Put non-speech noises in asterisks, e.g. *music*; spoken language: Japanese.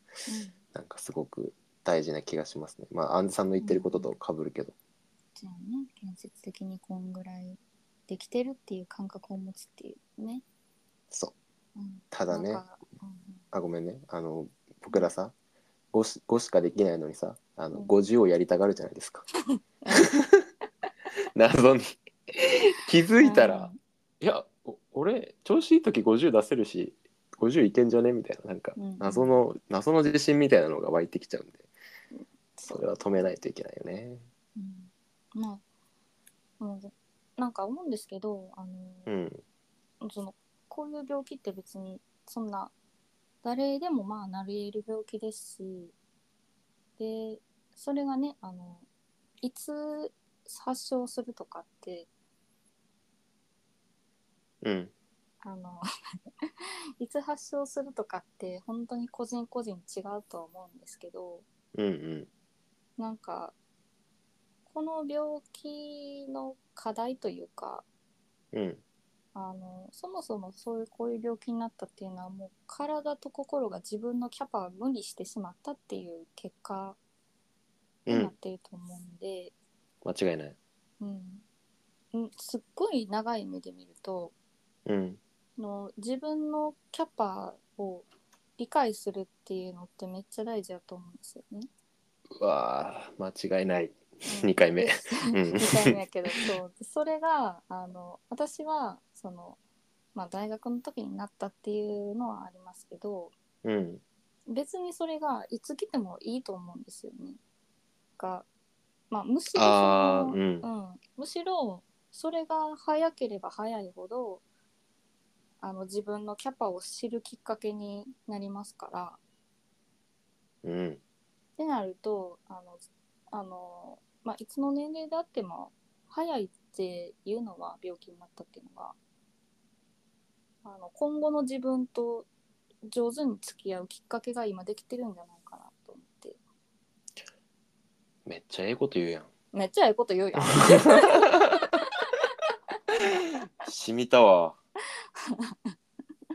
なんかすごく大事な気がしますね。まあ、アンズさんの言ってることと被るけど。じゃあね建設的にこんぐらいできてるっていう感覚を持つっていうね、そう。うん、ただねなんかうんあ、ごめんね。あの、僕らさ、5し ,5 しかできないのにさ、あの、うん50をやりたがるじゃないです *laughs* か。謎に。気づいたら、いや、お俺、調子いい時50出せるし、50いけんじゃねみたいな、なんか、うん謎の、謎の自信みたいなのが湧いてきちゃうんで、そそれは止めないといけないよね。うん、まあ、うん、なんか思うんですけどあうの、ん。そのこういう病気って別にそんな誰でもまあなり得る病気ですしでそれがねあのいつ発症するとかってうん。あの *laughs* いつ発症するとかって本当に個人個人違うとは思うんですけどうんうん。なんかこの病気の課題というかうん。あのそもそもそういうこういう病気になったっていうのはもう体と心が自分のキャパを無理してしまったっていう結果うになっん。ていると思うんで、間違いない。うんうん、すっごい長い目で見るとうん。の自分のキャパを理解するっていうのってめっちゃ大事だと思うんですよね。うわあ、間違いない。うん2回目。 *laughs* うんみたいなやけどそうそれがあの私はその、まあ、大学の時になったっていうのはありますけどうん。別にそれがいつ来てもいいと思うんですよね。が、まあ、むしろそああ、のうん。うん、むしろそれが早ければ早いほどあの自分のキャパを知るきっかけになりますから。うん。ってなるとあのあの、まあ、いつの年齢であっても早いっていうのは病気になったっていうのはあの今後の自分と上手に付き合うきっかけが今できてるんじゃないかなと思ってめっちゃええこと言うやん。めっちゃええこと言うやんしみた *laughs* わ。